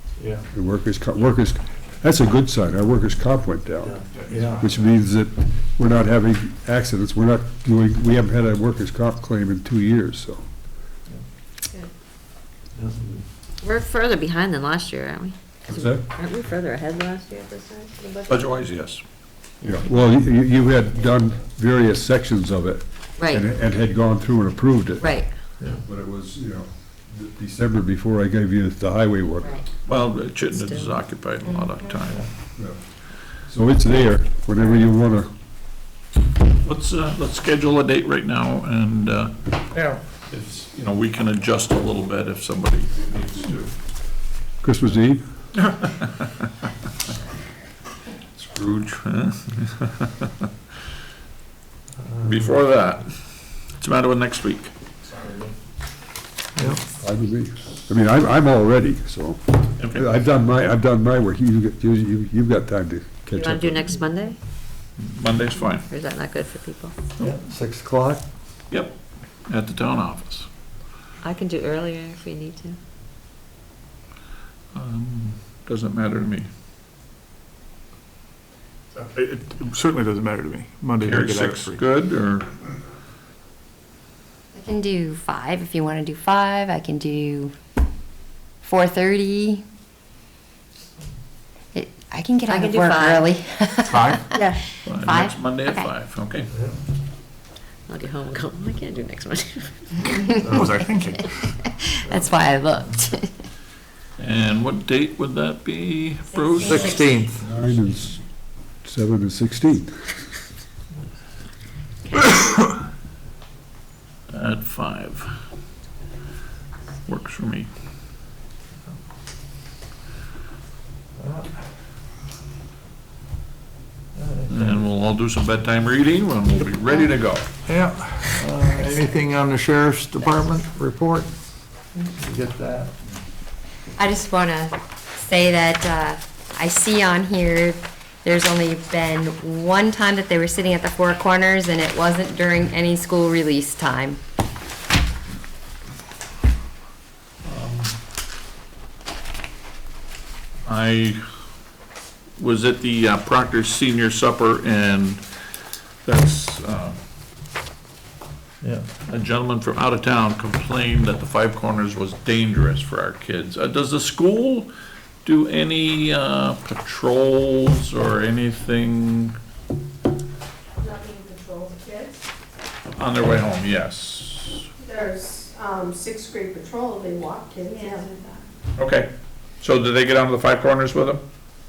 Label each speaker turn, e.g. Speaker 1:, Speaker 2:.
Speaker 1: Yeah.
Speaker 2: The workers, co- workers, that's a good sign, our workers' comp went down,
Speaker 1: yeah,
Speaker 2: which means that we're not having accidents, we're not doing, we haven't had a workers' comp claim in two years, so.
Speaker 3: We're further behind than last year, aren't we?
Speaker 2: What's that?
Speaker 3: Aren't we further ahead last year this time? for the budget?
Speaker 4: Budget-wise, yes.
Speaker 2: Yeah, well, you, you you had done various sections of it. And,
Speaker 3: Right,
Speaker 2: and had gone through and approved it.
Speaker 3: right,
Speaker 2: But it was, you know, de- December before I gave you the highway work.
Speaker 3: right.
Speaker 4: Well, uh, Chittenden is occupied a lot of time.
Speaker 2: So it's there, whenever you wanna,
Speaker 4: Let's, uh, let's schedule a date right now and, uh,
Speaker 1: yeah.
Speaker 4: it's, you know, we can adjust a little bit if somebody needs to.
Speaker 2: Christmas Eve,
Speaker 4: Scrooge, huh? Before that, it's matter with next week.
Speaker 2: I believe. I mean, I'm, I'm all ready, so.
Speaker 4: Okay.
Speaker 2: I've done my, I've done my work, you, you, you- you've got time to
Speaker 3: You
Speaker 2: catch
Speaker 3: wanna
Speaker 2: up.
Speaker 3: do next Monday,
Speaker 4: Monday's fine.
Speaker 3: or is that not good for people?
Speaker 1: Yeah, Six o'clock?
Speaker 4: Yep, at the town office.
Speaker 3: I can do earlier if we need to.
Speaker 4: Um, Doesn't matter to me.
Speaker 5: Uh, it it certainly doesn't matter to me. Monday, I
Speaker 4: Carrie,
Speaker 5: get out at
Speaker 4: six,
Speaker 5: three.
Speaker 4: good, or
Speaker 6: I can do five if you want to do five. I can do four thirty. I can get
Speaker 3: I
Speaker 6: out
Speaker 3: can
Speaker 6: of
Speaker 3: do
Speaker 6: work
Speaker 3: five.
Speaker 6: early.
Speaker 5: Five?
Speaker 3: Yeah.
Speaker 4: uh,
Speaker 6: Five?
Speaker 4: next Monday at
Speaker 6: Okay.
Speaker 4: five, okay?
Speaker 3: I'll get home and go, "Oh, I can't do next Monday.
Speaker 4: Oh,
Speaker 5: What was I thinking?
Speaker 6: That's why I looked.
Speaker 4: And what date would that be, Bruce?
Speaker 1: Sixteenth.
Speaker 2: Nine and s- seven and sixteen.
Speaker 4: At five. Works for me. And we'll all do some bedtime reading, and we'll be ready to go.
Speaker 1: Yeah. Uh, Anything on the sheriff's department report? You Get that?
Speaker 6: I just want to say that uh, I see on here, there's only been one time that they were sitting at the Four Corners, and it wasn't during any school release time.
Speaker 4: I was at the uh, Proctor Senior Supper, and that's, uh,
Speaker 1: Yeah.
Speaker 4: a gentleman from out of town complained that the Five Corners was dangerous for our kids. Uh, Does the school do any uh, patrols or anything?
Speaker 7: nothing patrols kids.
Speaker 4: On their way home, yes.
Speaker 7: There's um, sixth grade patrol, they walk kids.
Speaker 4: Okay. So did they get onto the Five Corners with them?